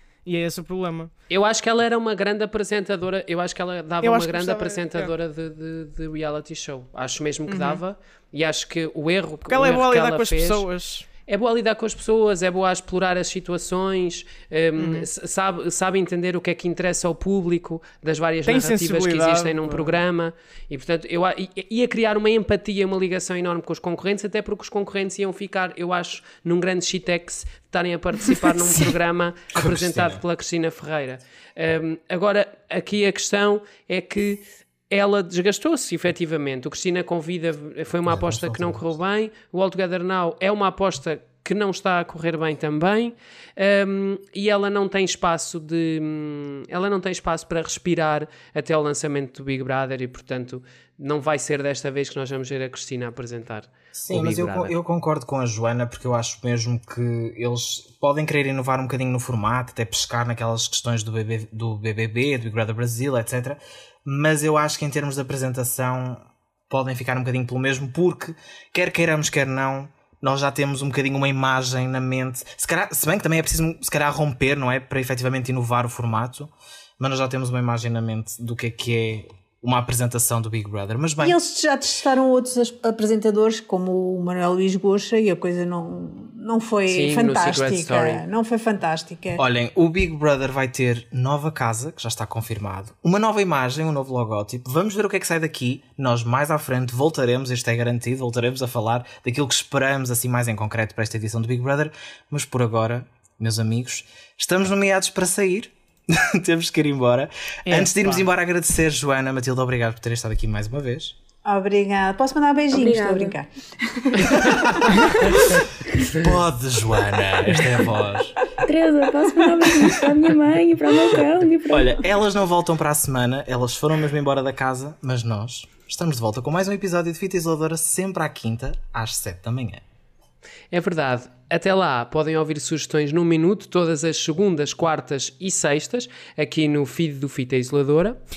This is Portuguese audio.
E é esse o problema. Eu acho que ela era uma grande apresentadora. Eu acho que ela dava uma grande apresentadora é. de, de, de, reality show. Acho mesmo que uhum. dava. E acho que o erro. Porque ela é boa a lidar com as fez, pessoas. É boa a lidar com as pessoas, é boa a explorar as situações, um, uhum. sabe, sabe entender o que é que interessa ao público das várias Tem narrativas que existem num programa e, portanto, eu ia criar uma empatia, uma ligação enorme com os concorrentes, até porque os concorrentes iam ficar, eu acho, num grande shitex estarem a participar num programa apresentado pela Cristina Ferreira. Um, agora, aqui a questão é que ela desgastou-se, efetivamente. O Cristina Convida foi uma aposta que não correu bem. O All Together Now é uma aposta que não está a correr bem também um, e ela não tem espaço de um, ela não tem espaço para respirar até o lançamento do Big Brother e portanto não vai ser desta vez que nós vamos ver a Cristina apresentar Sim, mas eu, eu, concordo com a Joana porque eu acho mesmo que eles podem querer inovar um bocadinho no formato, até pescar naquelas questões do, BB, do BBB, do Big Brother Brasil, etc mas eu acho que em termos de apresentação podem ficar um bocadinho pelo mesmo, porque quer queiramos, quer não, nós já temos um bocadinho uma imagem na mente. Se, calhar, se bem que também é preciso, se calhar, romper, não é? Para efetivamente inovar o formato, mas nós já temos uma imagem na mente do que é que é uma apresentação do Big Brother. Mas bem, e eles já testaram outros apresentadores, como o Manuel Luís Goxa, e a coisa não, não foi Sim, fantástica. Não foi fantástica. Olhem, o Big Brother vai ter nova casa, que já está confirmado, uma nova imagem, um novo logótipo. Vamos ver o que é que sai daqui. Nós mais à frente voltaremos, este é garantido, voltaremos a falar daquilo que esperamos assim mais em concreto para esta edição do Big Brother. Mas por agora, meus amigos, estamos nomeados para sair temos que ir embora. É, Antes de irmos pá. embora, agradecer, Joana, Matilde, obrigado por terem estado aqui mais uma vez. Obrigada. Posso mandar beijinhos? Estou a brincar. Pode, Joana. Esta é a voz. Teresa, posso mandar beijinhos para a minha mãe e para o meu cão? E para... Olha, elas não voltam para a semana, elas foram mesmo embora da casa, mas nós estamos de volta com mais um episódio de Fita Isoladora, sempre à quinta, às sete da manhã. É verdade. Até lá podem ouvir sugestões num minuto, todas as segundas, quartas e sextas, aqui no feed do Fita Isoladora.